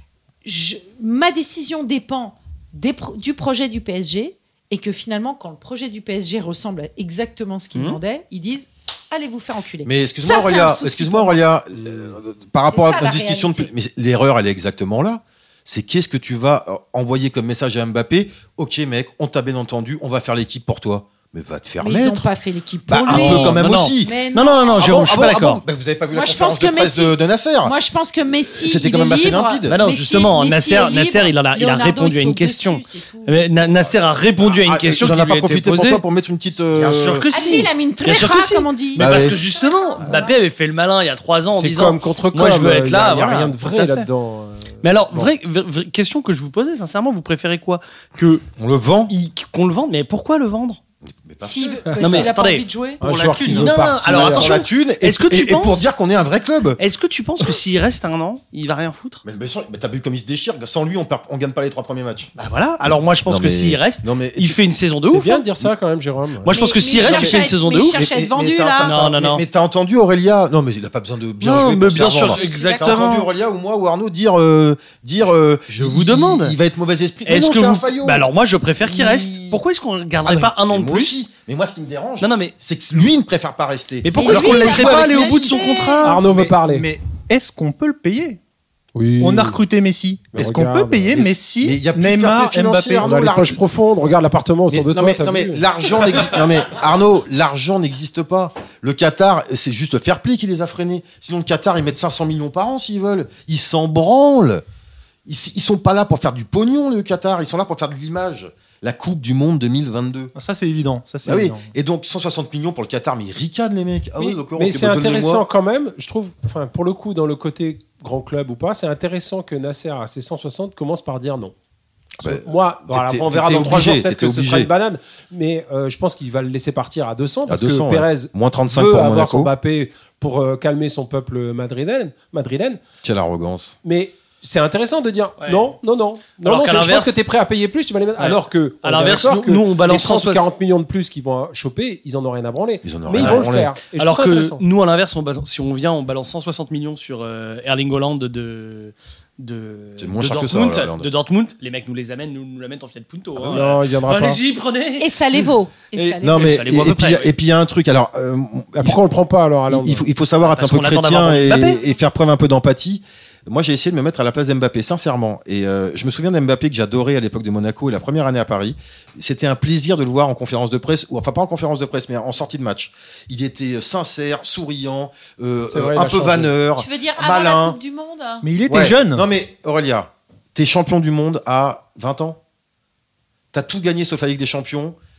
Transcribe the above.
je- ma décision dépend des pro- du projet du PSG et que finalement, quand le projet du PSG ressemble à exactement ce qu'il Mhm. demandait, ils disent allez vous faire enculer. Hmm. hein. Mais excuse-moi Ça, c'est un Aurélia, souci excuse-moi pour moi. Aurélia, euh, par rapport C'est ça, à la la discussion de réalité. mais l'erreur elle est exactement là. C'est qu'est-ce que tu vas euh, envoyer comme message à Mbappé OK mec, on t'a bien entendu, on va faire l'équipe pour toi. Mais va te faire Mais ils n'ont mettre. pas fait l'équipe pour Bah, un lui. peu quand même Non, non. aussi. Mais Non, non, non, non, Ah Jérôme, bon, je ah suis pas bon, d'accord. ah bon Bah, vous avez pas vu la Moi, je conférence pense de que presse Messi- de, de Nasser Moi, je pense que Messi. C'était il quand même est assez libre. limpide. Bah non, Messi- justement, Messi Nasser- est libre. Nasser, il en a- il a Leonardo, répondu à une saute question. Ah, dessus, c'est tout. Mais Na- Nasser a répondu à une Ah, question tu qui n'en as lui a pas été profité pour posée. toi pour mettre une petite euh, Bien sûr que Ah si, Ah. si. il a mis une Bien sûr que trécha, si. comme on dit. Mais Bah parce oui. que justement, Mbappé avait fait le malin il y a trois ans en C'est disant. comme contre moi, je com, veux être euh, là, Il n'y a voilà, rien de tout à vrai fait. là-dedans. euh. Mais alors, Bon. vraie, vraie- vraie question que je vous posais, sincèrement, vous préférez quoi Que on le vend il- qu'on le vende, mais pourquoi le vendre mais pas- S'il veut- euh, Non, mais s'il a pas attendez. envie de jouer. Un Pour la joueur qui thune. veut Non, non, partir. alors, euh, pour attention. la thune et, Est-ce que tu et- et pour penses- dire qu'on est un vrai club Est-ce que tu penses que s'il reste un an, il va rien foutre mais, bien sûr, mais t'as vu comme il se déchire sans lui on perd on gagne pas les trois premiers matchs Bah voilà. Alors moi, je pense Non, que mais- s'il reste, non mais il fait une saison de C'est ouf. bien hein. de dire ça quand même, Jérôme. Moi, je pense que s'il reste, il fait une saison de Il ouf. cherche à Mais- être vendu mais t'as- là. t'as- Non, non, non. Mais, mais t'as entendu Aurélia Non, mais il a pas besoin de bien Non, jouer. pour mais se faire bien sûr, vendre. je- T'as entendu exactement. Aurélia ou moi ou Arnaud dire euh, dire euh, Je il- vous il- demande. Il, va être mauvais esprit. Mais Est-ce non, que c'est un vous- faillot. Bah alors moi, je préfère qu'il Il- reste. Pourquoi est-ce qu'on ne garderait Ah, pas mais- un an mais de moi plus aussi. Mais moi, ce qui me dérange, Non, non, mais- c'est que lui il ne préfère pas rester. Mais pourquoi Mais est-ce qu'on ne lui, laisserait il a pas joué aller au avec bout de son Messi. contrat Arnaud veut Mais- parler. Mais est-ce qu'on peut le payer Oui. On a recruté Messi. Mais Est-ce qu'on regarde, peut payer mais- mais Messi, y a plus de Neymar, fair play Mbappé financier, On a Arnaud, les la- poches profondes. Regarde l'appartement Mais- autour de non, toi. mais, t'as non, mais vu l'argent n'existe. non mais Arnaud, l'argent n'existe pas. Le Qatar, c'est juste le fair play qui les a freinés. Sinon le Qatar, ils mettent 500 millions par an s'ils veulent. Ils s'en branlent. Ils, s- ils sont pas là pour faire du pognon le Qatar. Ils sont là pour faire de l'image. La Coupe du Monde 2022. Ah, Ça c'est évident. Ça c'est Bah oui. évident. Et donc 160 millions pour le Qatar, mais ils ricadent les mecs. Ah oui, Oui, d'accord, mais ok, c'est bah, donnez-moi. intéressant quand même, je trouve, enfin, pour le coup, dans le côté grand club ou pas, c'est intéressant que Nasser à ses 160 commence par dire non. Parce que Moi, voilà, Bah, t'étais- on verra dans t'étais trois jours, obligé, peut-être que t'étais ce sera obligé. une banane, mais euh, je pense qu'il va le laisser partir à 200 parce 200, que ouais. Pérez hein. Moins 35 veut pour avoir son Monaco. Mbappé pour euh, calmer son peuple madrilène, madrilène Quelle arrogance. mais c'est intéressant de dire Ouais. non, non, non, non, Alors non, je- qu'à je pense l'inverse- que tu es prêt à payer plus, tu vas les mettre. Ouais. Alors que, À on est l'inverse, d'accord nous- que nous, on balance les 30 ou 160. 40 millions de plus qu'ils vont choper, ils en ont rien à branler. Ils en ont mais rien ils à vont le branler. faire. Et je Alors trouve ça intéressant. que nous, à l'inverse, on balance- si on vient, on balance 160 millions sur euh, Erling Haaland de. De, C'est moins de cher que ça, Dortmund, Haaland. de Dortmund, les mecs nous les amènent, nous, nous la mettent en Fiat Punto. hein. Ah, Non, il viendra pas. Allez-y, prenez. Et ça les vaut. Et ça les Non vaut. Et mais ça les voit à et, peu puis près, oui. et puis il y a un truc. Alors euh, Ah, Pourquoi on le prend pas alors à Il- Londres il, faut, il faut savoir être Parce un peu qu'on attend chrétien d'avoir vendu et, Mbappé. et faire preuve un peu d'empathie. Moi, j'ai essayé de me mettre à la place d'Mbappé, sincèrement. Et euh, je me souviens d'Mbappé que j'adorais à l'époque de Monaco et la première année à Paris. C'était un plaisir de le voir en conférence de presse, ou enfin pas en conférence de presse, mais en sortie de match. Il était sincère, souriant, euh, C'est vrai, il un a peu changé. vanneur. Tu veux dire avant malin. la Coupe du Monde Mais il était Ouais. jeune. Non, mais Aurélia, t'es champion du monde à 20 ans. T'as tout gagné sauf la Ligue des Champions.